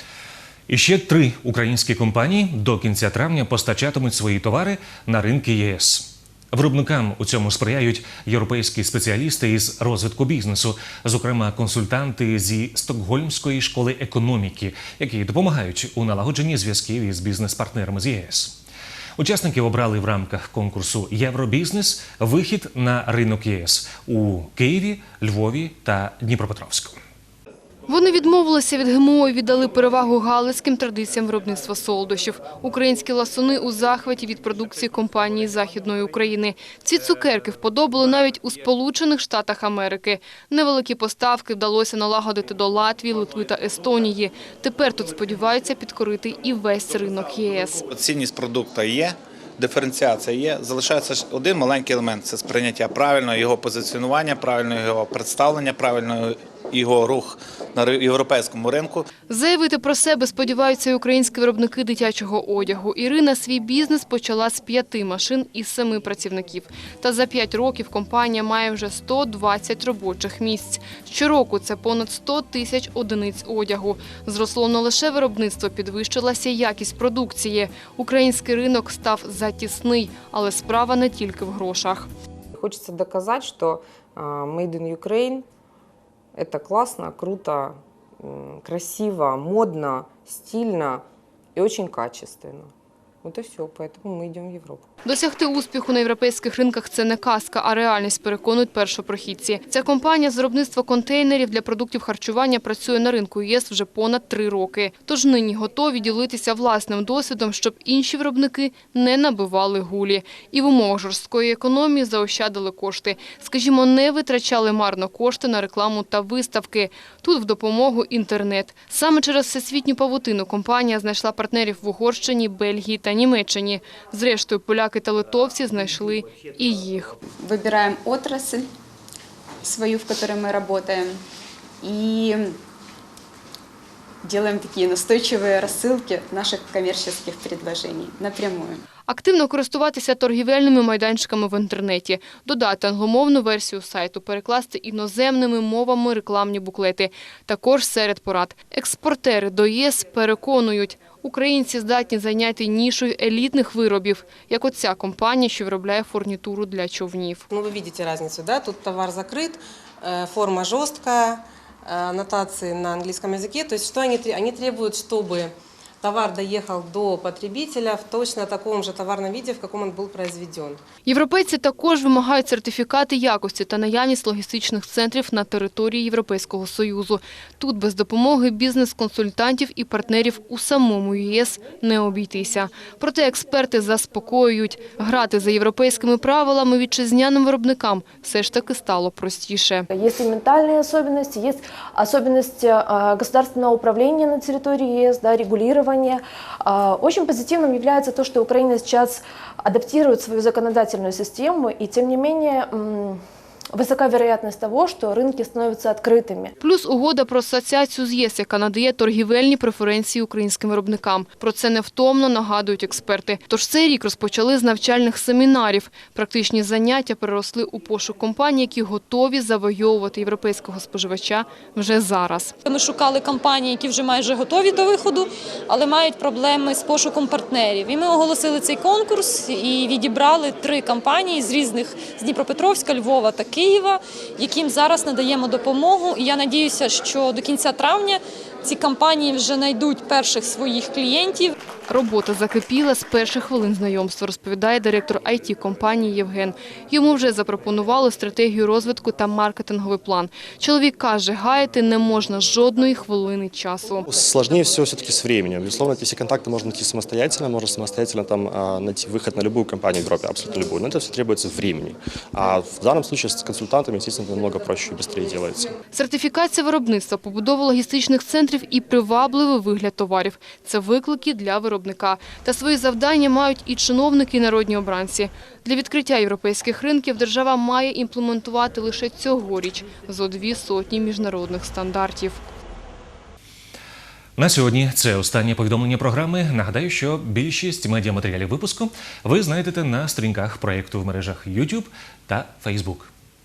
І ще три українські компанії до кінця травня постачатимуть свої товари на ринки ЄС. Виробникам у цьому сприяють європейські спеціалісти із розвитку бізнесу, зокрема консультанти зі Стокгольмської школи економіки, які допомагають у налагодженні зв'язків із бізнес-партнерами з ЄС. Учасників обрали в рамках конкурсу Євробізнес вихід на ринок ЄС у Києві, Львові та Дніпропетровську. Вони відмовилися від ГМО і віддали перевагу галицьким традиціям виробництва солодощів. Українські ласуни у захваті від продукції компанії Західної України. Ці цукерки вподобали навіть у Сполучених Штатах Америки. Невеликі поставки вдалося налагодити до Латвії, Литви та Естонії. Тепер тут сподіваються підкорити і весь ринок ЄС. Цінність продукту є, диференціація є. Залишається один маленький елемент це сприйняття правильного його позиціонування, правильного його представлення, правильного його рух на європейському ринку. Заявити про себе сподіваються і українські виробники дитячого одягу. Ірина свій бізнес почала з п'яти машин із семи працівників. Та за п'ять років компанія має вже 120 робочих місць. Щороку це понад 100 тисяч одиниць одягу. Зросло не лише виробництво, підвищилася якість продукції. Український ринок став затісний, але справа не тільки в грошах. Хочется доказать, что а, Made in Ukraine – это классно, круто, красиво, модно, стильно и очень качественно. Вот и все, поэтому мы идем в Европу. Досягти успіху на європейських ринках – це не казка, а реальність, переконують першопрохідці. Ця компанія з виробництва контейнерів для продуктів харчування працює на ринку ЄС вже понад три роки. Тож нині готові ділитися власним досвідом, щоб інші виробники не набивали гулі. І в умовах жорсткої економії заощадили кошти. Скажімо, не витрачали марно кошти на рекламу та виставки. Тут в допомогу інтернет. Саме через всесвітню павутину компанія знайшла партнерів в Угорщині, Бельгії та Німеччині. Зрештою, поляки та литовці знайшли і їх. Вибираємо отрасль свою, в якій ми працюємо, і робимо такі настойчиві розсилки наших комерційних пропозицій напряму. Активно користуватися торгівельними майданчиками в інтернеті, додати англомовну версію сайту, перекласти іноземними мовами рекламні буклети. Також серед порад експортери до ЄС переконують. Українці здатні зайняти нішою елітних виробів, як оця компанія, що виробляє фурнітуру для човнів. Ну, ви бачите різницю, да? тут товар закрит, е, форма жорстка, е, анотації на англійському язикі. Тобто, що вони, вони требують, щоб товар доехал до потребителя в точно таком же товарном виде, в каком он был произведен. Європейці також вимагають сертифікати якості та наявність логістичних центрів на території Європейського Союзу. Тут без допомоги бізнес-консультантів і партнерів у самому ЄС не обійтися. Проте експерти заспокоюють, грати за європейськими правилами вітчизняним виробникам все ж таки стало простіше. Есть и ментальные особенности, есть особенности а, государственного управления на территории ЕС, да, регулирования. А, Очень позитивным является то, что Украина сейчас адаптирует свою законодательную систему, и тем не менее Висока вероятность того, что рынки становятся открытыми. Плюс угода про асоціацію з ЄС, яка надає торгівельні преференції українським виробникам. Про це невтомно нагадують експерти. Тож цей рік розпочали з навчальних семінарів. Практичні заняття переросли у пошук компаній, які готові завойовувати європейського споживача вже зараз. Ми шукали компанії, які вже майже готові до виходу, але мають проблеми з пошуком партнерів. І ми оголосили цей конкурс і відібрали три компанії з різних з Дніпропетровська, Львова та Києва яким зараз надаємо допомогу. І я надіюся, що до кінця травня ці компанії вже знайдуть перших своїх клієнтів. Робота закипіла з перших хвилин знайомства, розповідає директор it компанії Євген. Йому вже запропонували стратегію розвитку та маркетинговий план. Чоловік каже, гаяти не можна жодної хвилини часу. Сложніше все все-таки з часом. Безусловно, ці контакти можна знайти самостоятельно, можна самостоятельно там знайти вихід на будь-яку компанію в Європі, абсолютно любую. Но це все требується в времени. А в даному випадку з консультантами, звісно, намного проще і швидше робиться. Сертифікація виробництва, побудова логістичних центрів і привабливий вигляд товарів – це виклики для виробника. Та свої завдання мають і чиновники, і народні обранці. Для відкриття європейських ринків держава має імплементувати лише цьогоріч зо дві сотні міжнародних стандартів. На сьогодні це останнє повідомлення програми. Нагадаю, що більшість медіаматеріалів випуску ви знайдете на сторінках проєкту в мережах YouTube та Facebook.